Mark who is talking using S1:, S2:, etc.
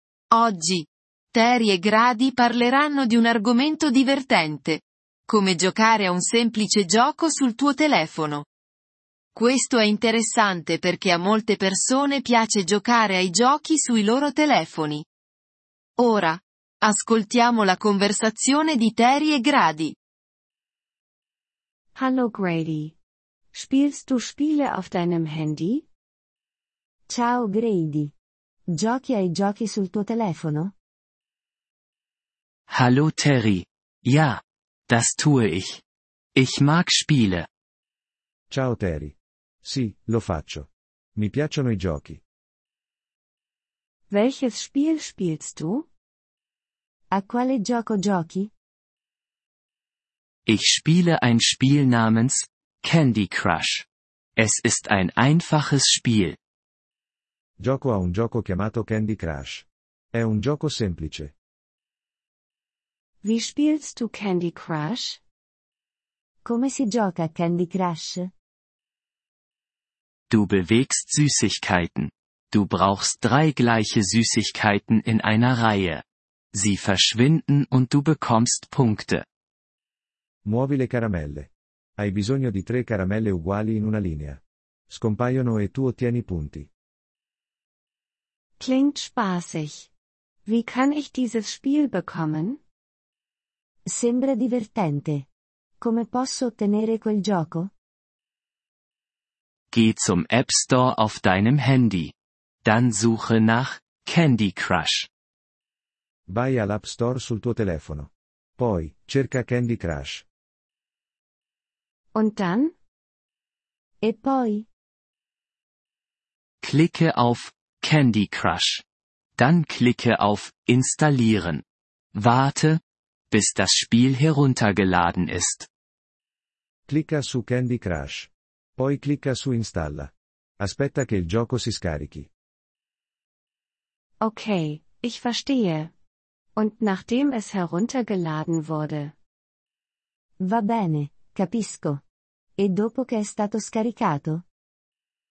S1: Oggi, Terry e Grady parleranno di un argomento divertente. Come giocare a un semplice gioco sul tuo telefono. Questo è interessante perché a molte persone piace giocare ai giochi sui loro telefoni. Ora, ascoltiamo la conversazione di Terry e Grady.
S2: Hallo Grady. Spielst du Spiele auf deinem Handy?
S3: Ciao Grady. Giochi ai giochi sul tuo telefono?
S4: Hallo Terry. Ja, das tue ich. Ich mag Spiele.
S5: Ciao Terry. Sì, lo faccio. Mi piacciono i giochi.
S2: Welches Spiel spielst du?
S3: A quale gioco giochi?
S4: Ich spiele ein Spiel namens Candy Crush. Es ist ein einfaches Spiel.
S5: Gioco a un gioco chiamato Candy Crush. È un gioco semplice.
S2: Wie spielst du Candy Crush?
S3: Come si gioca a Candy Crush?
S4: Du bewegst Süßigkeiten. Du brauchst drei gleiche Süßigkeiten in einer Reihe. Sie verschwinden und du bekommst Punkte.
S5: Muovi le caramelle. Hai bisogno di tre caramelle uguali in una linea. Scompaiono e tu ottieni punti.
S2: Klingt spaßig. Wie kann ich dieses Spiel bekommen?
S3: Sembra divertente. Come posso ottenere quel gioco?
S4: Geh zum App Store auf deinem Handy. Dann suche nach Candy Crush.
S5: Vai all'App Store sul tuo telefono. Poi, cerca Candy Crush.
S2: Und dann?
S3: E poi?
S4: Klicke auf Candy Crush. Dann klicke auf Installieren. Warte, bis das Spiel heruntergeladen ist.
S5: Clicca su Candy Crush. Poi clicca su Installa. Aspetta che il gioco si scarichi.
S2: Okay, ich verstehe. Und nachdem es heruntergeladen wurde.
S3: Va bene, capisco. E dopo che è stato scaricato?